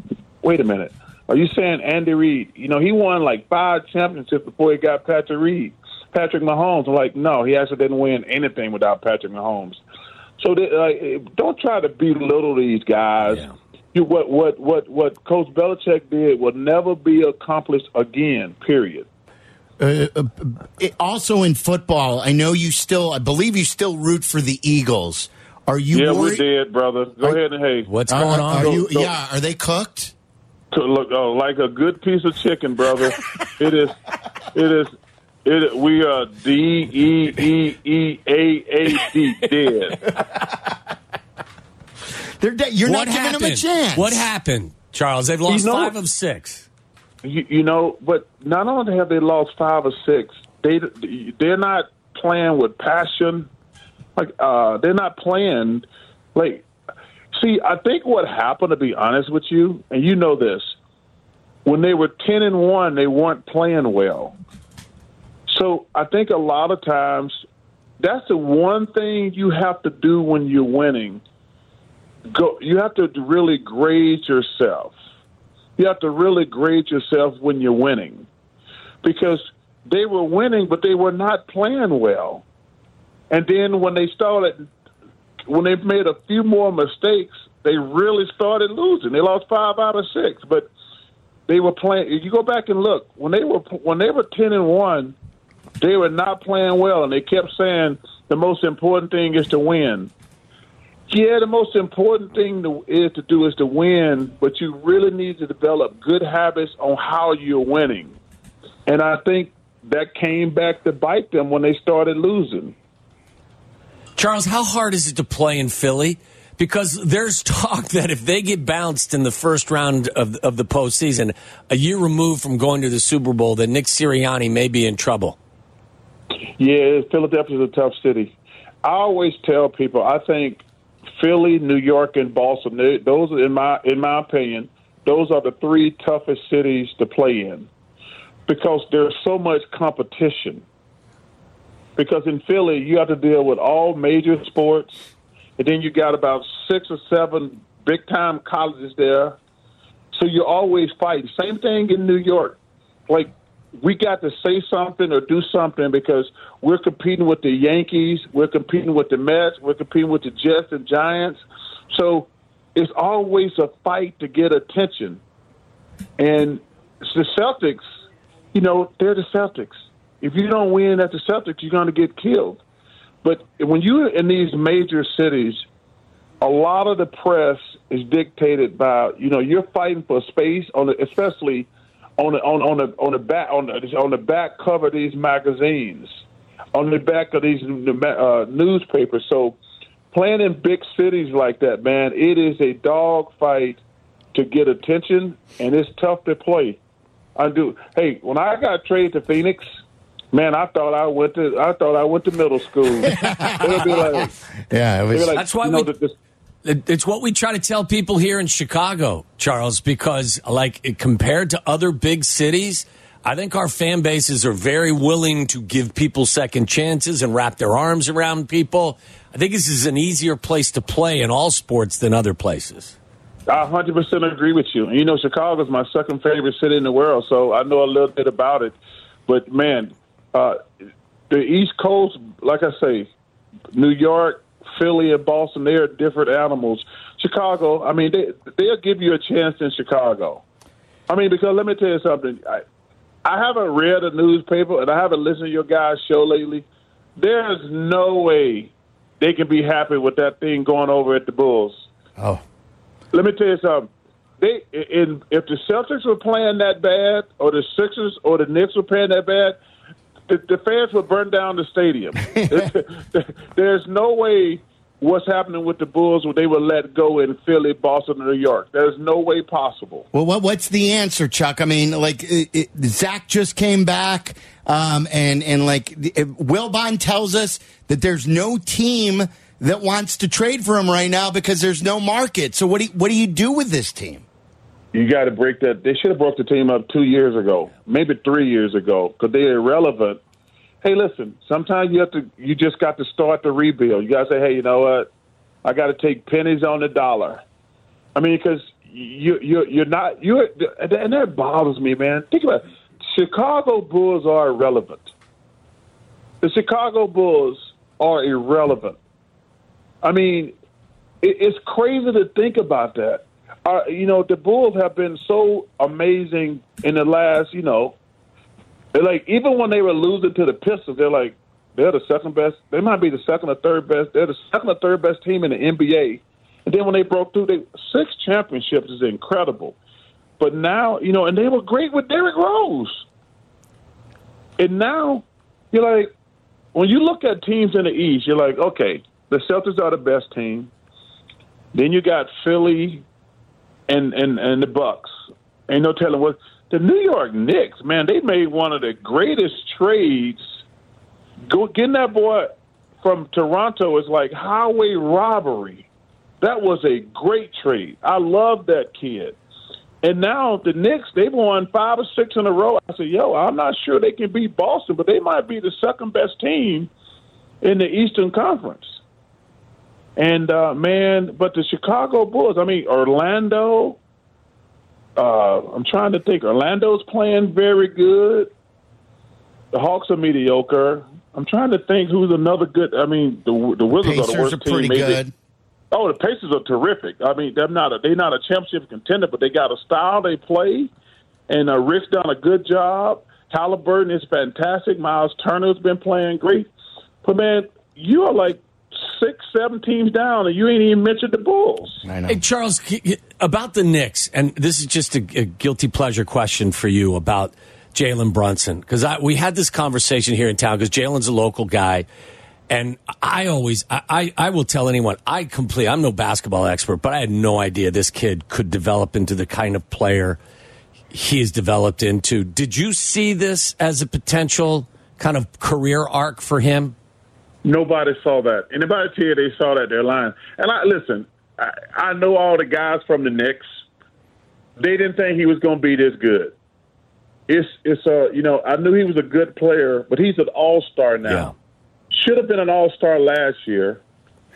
wait a minute. Are you saying Andy Reid? You know, he won like five championships before he got Patrick Reid, Patrick Mahomes. I'm like, no, he actually didn't win anything without Patrick Mahomes. So they, like, don't try to belittle these guys. Yeah. You, what what what what Coach Belichick did will never be accomplished again. Period. Uh, uh, also in football, I know you still. I believe you still root for the Eagles. Are you? Yeah, worried? we did, brother. Go are, ahead and hey, what's going on? Are you, yeah, are they cooked? to look oh, like a good piece of chicken, brother. it is, it is, it. We are D E E E A A D dead. They're dead. You're what not happened? giving them a chance. What happened, Charles? They've lost you know, five of six. You, you know, but not only have they lost five or six, they they're not playing with passion. Like uh, they're not playing like See, I think what happened, to be honest with you, and you know this, when they were ten and one, they weren't playing well. So I think a lot of times that's the one thing you have to do when you're winning. Go, you have to really grade yourself. You have to really grade yourself when you're winning, because they were winning, but they were not playing well. And then when they started when they made a few more mistakes, they really started losing. They lost five out of six, but they were playing. If you go back and look, when they were when they were ten and one, they were not playing well, and they kept saying the most important thing is to win. Yeah, the most important thing to, is to do is to win, but you really need to develop good habits on how you're winning. And I think that came back to bite them when they started losing. Charles, how hard is it to play in Philly? Because there's talk that if they get bounced in the first round of, of the postseason, a year removed from going to the Super Bowl, that Nick Sirianni may be in trouble. Yeah, Philadelphia's a tough city. I always tell people I think Philly, New York, and Boston. Those, in my in my opinion, those are the three toughest cities to play in. because there's so much competition. Because in Philly, you have to deal with all major sports, and then you got about six or seven big time colleges there. So you're always fighting. Same thing in New York. Like we got to say something or do something because we're competing with the Yankees, we're competing with the Mets, we're competing with the Jets and Giants. So it's always a fight to get attention. And the Celtics, you know, they're the Celtics. If you don't win at the Celtics, you're going to get killed. But when you're in these major cities, a lot of the press is dictated by, you know, you're fighting for space on the, especially on the on on the on the back on the on the back cover of these magazines, on the back of these uh, newspapers. So playing in big cities like that, man, it is a dog fight to get attention, and it's tough to play. I do. Hey, when I got traded to Phoenix, man, I thought I went to I thought I went to middle school. It'll be like, yeah, it was, like, That's why you know, we- the, the, It's what we try to tell people here in Chicago, Charles, because like compared to other big cities, I think our fan bases are very willing to give people second chances and wrap their arms around people. I think this is an easier place to play in all sports than other places. I 100% agree with you. You know, Chicago is my second favorite city in the world, so I know a little bit about it. But man, uh, the East Coast, like I say, New York, Philly, and Boston, they are different animals. Chicago, I mean, they they'll give you a chance in Chicago. I mean, because let me tell you something. I, I haven't read a newspaper and I haven't listened to your guys' show lately. There's no way they can be happy with that thing going over at the Bulls. oh, Let me tell you something. They in if the Celtics were playing that bad, or the Sixers or the Knicks were playing that bad, the, the fans would burn down the stadium. There's no way what's happening with the Bulls when they were let go in Philly, Boston, New York. There's no way possible. Well, what, what's the answer, Chuck? I mean, like it, it, Zach just came back, um, and and like it, Wilbon tells us that there's no team that wants to trade for him right now because there's no market. So what do you, what do you do with this team? You got to break that. They should have broke the team up two years ago, maybe three years ago, because they're irrelevant. Hey, listen. Sometimes you have to. You just got to start the rebuild. You got to say, hey, you know what? I got to take pennies on the dollar. I mean, because you you you're not you and that bothers me, man. Think about it. Chicago Bulls are irrelevant. The Chicago Bulls are irrelevant. I mean, it, it's crazy to think about that. You know, the Bulls have been so amazing in the last, you know, like even when they were losing to the Pistons, they're like they're the second best. They might be the second or third best. They're the second or third best team in the NBA. And then when they broke through, they six championships is incredible. But now, you know, and they were great with Derrick Rose. And now, you're like, when you look at teams in the East, you're like, okay, the Celtics are the best team. Then you got Philly and and and the Bucks. Ain't no telling what the New York Knicks, man, they made one of the greatest trades. Go getting that boy from Toronto is like highway robbery. That was a great trade. I love that kid. And now the Knicks, they've won five or six in a row. I said, yo, I'm not sure they can beat Boston, but they might be the second best team in the Eastern Conference. And uh, man, but the Chicago Bulls, I mean, Orlando, uh, I'm trying to think. Orlando's playing very good. The Hawks are mediocre. I'm trying to think who's another good. I mean, the the Wizards are the Pacers worst are team. pretty maybe. good. Oh, the Pacers are terrific. I mean, they're not a, they're not a championship contender, but they got a style they play, and uh, Rick's done a good job. Halliburton is fantastic. Myles Turner's been playing great. But man, you are like six, seven teams down, and you ain't even mentioned the Bulls. I know. Hey, Charles, about the Knicks, and this is just a, a guilty pleasure question for you about Jalen Brunson, because we had this conversation here in town, because Jalen's a local guy. And I always, I, I, I will tell anyone, I complete, I'm no basketball expert, but I had no idea this kid could develop into the kind of player he has developed into. Did you see this as a potential kind of career arc for him? Nobody saw that. Anybody tell you they saw that, they're lying. And I listen, I, I know all the guys from the Knicks. They didn't think he was going to be this good. it's it's a you know I knew he was a good player, but he's an all star now. Yeah. Should have been an all star last year.